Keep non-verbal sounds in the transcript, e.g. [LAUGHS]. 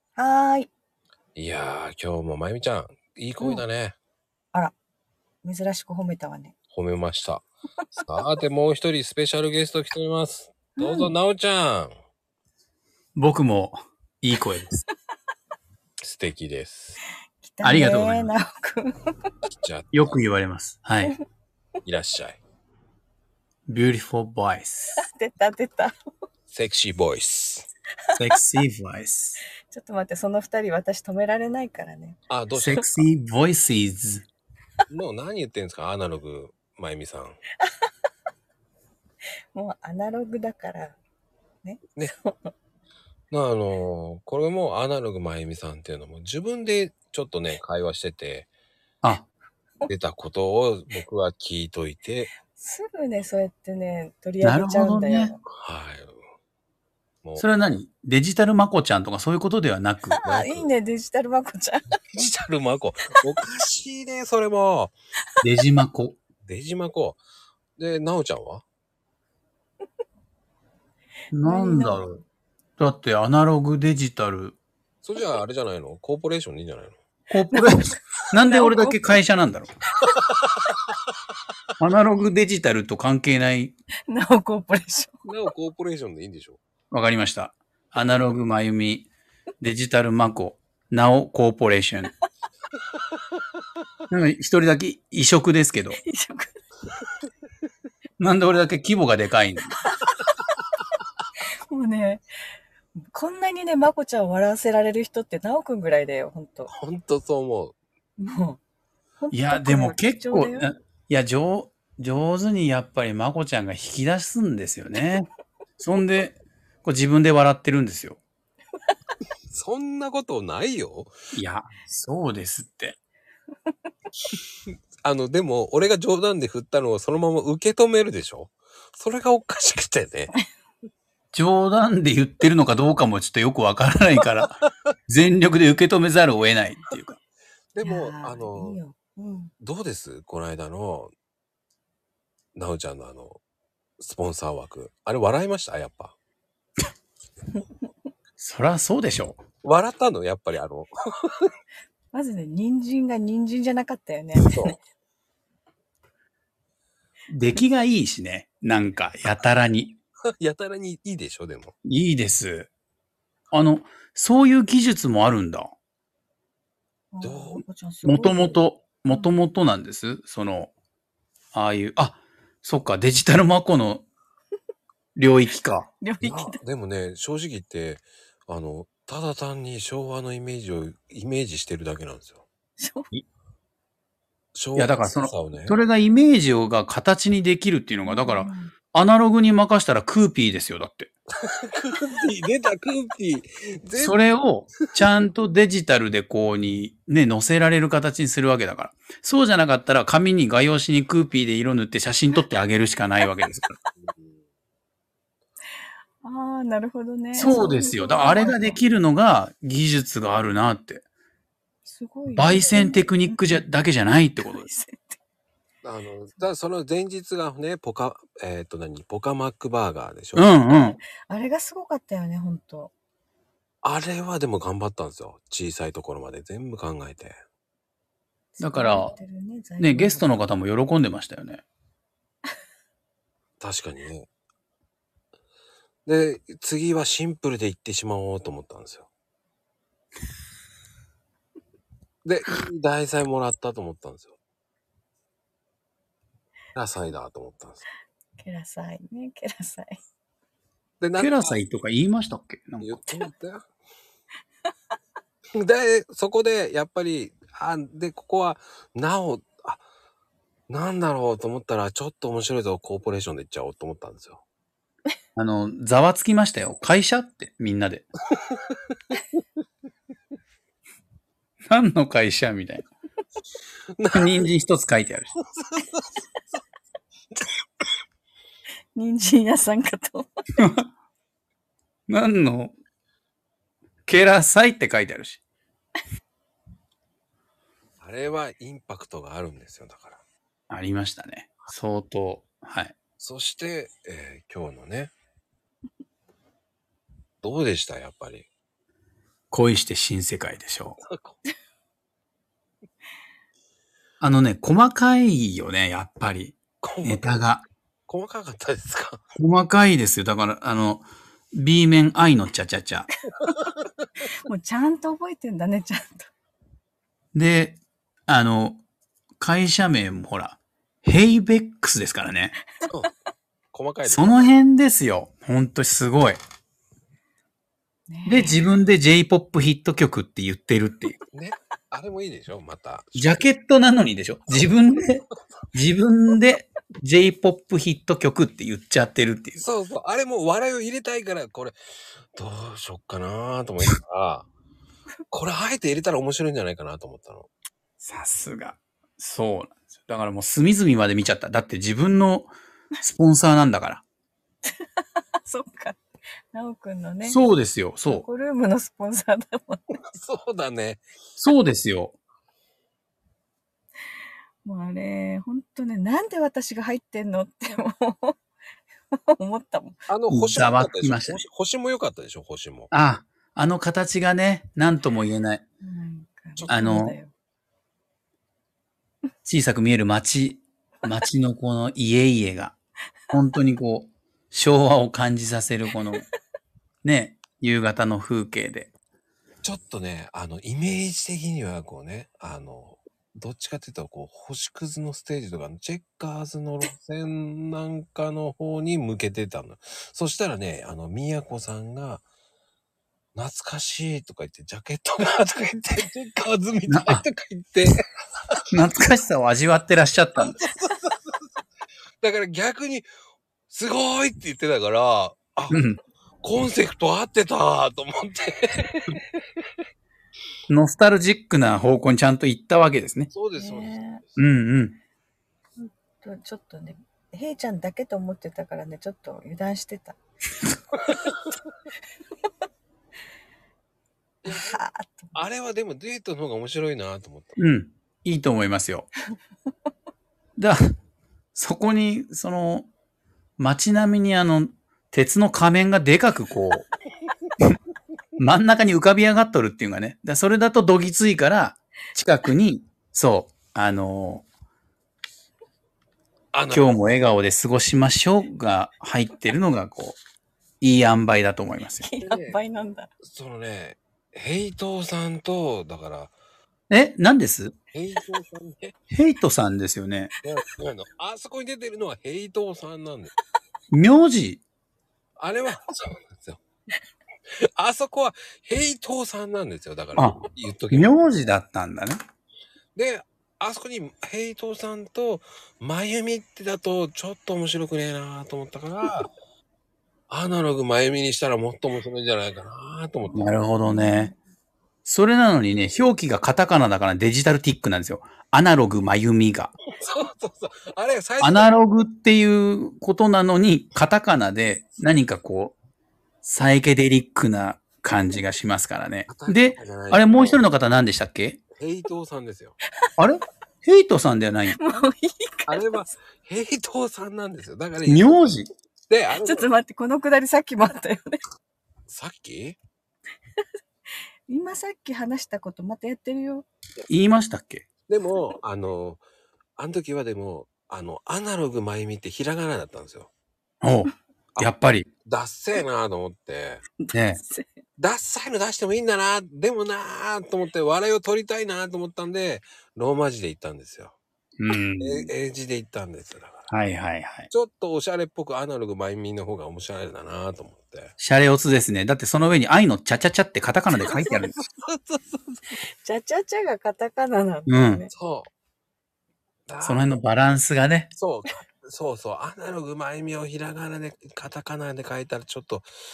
はーい。いやー、今日もまゆみちゃん、いい声だね。珍しく褒めたわね。褒めました。さて、もう一人スペシャルゲスト来ております。どうぞ、なおちゃん。僕もいい声です。素敵です。来たねーありがとうございまなおくん。じゃあ、よく言われます。はい。いらっしゃい。 beautiful voice, 出た出た。セクシーボイス。 sexy voice, ちょっと待って、その二人私止められないからね。あ、どうした sexy voices。もう何言ってんですかアナログ、まゆみさん。もうアナログだから。まあ、あのーこれもアナログまゆみさんっていうのも、自分でちょっとね、会話してて、あ、出たことを僕は聞いといて、すぐね、そうやってね、取り上げちゃうんだよ。なるほはい。もうそれは何デジタルまこちゃんとかそういうことではなく。あ、いいね、デジタルまこちゃん。デジタルマコ。おかしいね、それも。デジマコ。デジマコ。で、なおちゃんはなんだろう。だってアナログデジタル。それじゃああれじゃないのコーポレーションでいいんじゃないのコーポレーション。なんで俺だけ会社なんだろう。アナログデジタルと関係ない。なおコーポレーション。なおコーポレーションでいいんでしょわかりました。アナログまゆみ、デジタルまこ、ナオコーポレーシ [LAUGHS] ョン。なんか一人だけ異色ですけど、いいじゃんなんで俺だけ規模がでかいのもうね、こんなにね、まこちゃんを笑わせられる人ってなおくんぐらいだよ、ほんと。ほんとそう思う。もう。ほんといや、でもこれ貴結重構、だよないや、上、上手にやっぱりまこちゃんが引き出すんですよね。そんで、こう自分で笑ってるんですよ。そんなことないよ。いや、そうですって。あの、でも、俺が冗談で振ったのをそのまま受け止めるでしょそれがおかしくてね。冗談で言ってるのかどうかもちょっとよくわからないから、全力で受け止めざるを得ないっていうか。でも、いやーあのいい、ようん。どうですこの間の、なおちゃんのあの、スポンサー枠。あれ笑いましたやっぱ。そらそうでしょう。笑ったのやっぱりあの、 [LAUGHS] まずね、人参が人参じゃなかったよね。そう。出来がいいしね。なんか、やたらに。やたらにいいでしょでも。いいです。あの、そういう技術もあるんだ。どうあーまこちゃんすごいもともと、もともとなんです。その、ああいう、あ、そっか、デジタルマコの領域か。領域だ。でもね正直言ってあのただ単に昭和のイメージをイメージしてるだけなんですよそう昭い和やだからそのさをねそれがイメージをが形にできるっていうのが、だから、、アナログに任したらクーピーですよ、だって。クーピー [LAUGHS] 出たクーピー全それを、ちゃんとデジタルでこうに、ね、載せられる形にするわけだから。そうじゃなかったら、紙に画用紙にクーピーで色塗って写真撮ってあげるしかないわけですから。ああ、なるほどね。そうですよ。だからあれができるのが技術があるなって。すごいよね。焙煎テクニックじゃだけじゃないってこと焙 [LAUGHS] です。煎テあのだからその前日がねポカえっ、と何ポカマックバーガーでしょ、うんうん。あれがすごかったよね、本当あれはでも頑張ったんですよ小さいところまで全部考えてだから、ね、ねゲストの方も喜んでましたよね。確かにねで次はシンプルでいってしまおうと思ったんですよでいい題材もらったと思ったんですよラサイだと思ったんですよケラサイね、ケラサイ。でなんかケラサイとか言いましたっけなんか言ってもらったよ [LAUGHS] でそこでやっぱりあでここはなおあなんだろうと思ったらちょっと面白いぞコーポレーションでいっちゃおうと思ったんですよあの、ざわつきましたよ。会社ってみんなで。何の会社みたいな。人参一つ書いてあるし。人参屋さんかと。 [LAUGHS] 何の、ケラサイって書いてあるし。あれはインパクトがあるんですよだからありましたね。相当。はい。そして、えー今日のね、どうでしたやっ [LAUGHS] ぱり。恋して新世界でしょう。あのね、細かいよね、やっぱり。ネ細タかが。細かかったですか細かいですよ。だから、あの、B 面愛のちゃちゃちゃ。もうちゃんと覚えてんだね、ちゃんと。で、あの、会社名もほら、ヘイベックスですからね。細かいですその辺ですよ。ほんとすごい。ねえで、自分で J-POP ヒット曲って言ってるっていう。ね。あれもいいでしょまた。ジャケットなのにでしょ自分で、自分で J-POP ヒット曲って言っちゃってるっていう。そうそう。あれも笑いを入れたいから、これ、どうしよっかなと思いながら、これあえて入れたら面白いんじゃないかなと思ったの。さすが。そうなんですよ。だからもう隅々まで見ちゃった。だって自分のスポンサーなんだから。あ、 [LAUGHS] そっか。なおくんのね。そうですよ。そう。コルームのスポンサーだもん。そうだね。そうですよ。もうあれ、ほんとね、なんで私が入ってんのってもう [LAUGHS] 思ったもん。あの、星も良かったでしょざわつきましたね星星も良かったでしょ星も。あ、あの形がね、なんとも言えない。なんかちょっとあのそうだよ小さく見える街、街のこの家々が、本当にこう、昭和を感じさせるこの、ね、夕方の風景で。ちょっとね、あの、イメージ的にはこうね、あの、どっちかっていうと、こう、星屑のステージとかの、チェッカーズの路線なんかの方に向けてたの。そしたらね、あの、みやこさんが、懐かしいとか言って、ジャケットがとか言って、 [LAUGHS] チェッカーズみたいとか言って、懐かしさを味わってらっしゃったんです。だから逆に、すごいって言ってたから、あ、うん。コンセプト合ってたと思って。ノスタルジックな方向にちゃんと行ったわけですね。そうです、そうです。ねうんうん。えちょっとね、ヘイちゃんだけと思ってたからね、ちょっと油断してた。はあとあれはでもデートの方が面白いなと思った。うん。いいと思いますよ。だ、そこに、その、街並みにあの、鉄の仮面がでかくこう、真ん中に浮かび上がっとるっていうかね。だそれだとどぎついから、近くに、そう、あの、あの、今日も笑顔で過ごしましょうが入ってるのが、こう、いい塩梅だと思いますよ。いい販売なんだ。そのね、ヘイトーさんと、だから、え、何ですヘイトーさんね、ヘイトさんですよね。いや違うのあそこに出てるのはヘイトーさんなんです。名字あれは、そうなんですよ。あそこはヘイトーさんなんですよ。だからあ、言っときます名字だったんだね。で、あそこにヘイトーさんと、まゆみってだと、ちょっと面白くねえなと思ったから、アナログまゆみにしたらもっと面白いんじゃないかなと思って。なるほどね。それなのにね、表記がカタカナだからデジタルティックなんですよ。アナログまゆみが。そうそうそう。あれ、最ア初ナログっていうことなのに、カタカナで何かこう、サイケデリックな感じがしますからね。で、、あれもう一人の方何でしたっけヘイトーさんですよ。あれヘイトさんではない。もういいかあら。れはヘイトーさんなんですよ。だから、名字で、あれちょっと待って、このくだりさっきもあったよね。さっき今さっき話したことまたやってるよ。言いましたっけでも、あの、あの時はでも、あの、アナログまゆみってひらがなだったんですよ。おうやっぱり。ダッセーなーと思って、ねダッサいの出してもいいんだなでもなーと思って、笑いを取りたいなーと思ったんで、ローマ字で言ったんですよ。うん。え英字で言ったんですよ。だから、はいはいはい。ちょっとおしゃれっぽくアナログまゆみの方が面白いだなーと思って。シャレオツですね。だってその上に愛のチャチャチャってカタカナで書いてあるんです。ちゃちゃちゃがカタカナなんだよね。そう。だその辺のバランスがね。そう、 [LAUGHS] そうそう、アナログまゆみをひらがなで、カタカナで書いたらちょっと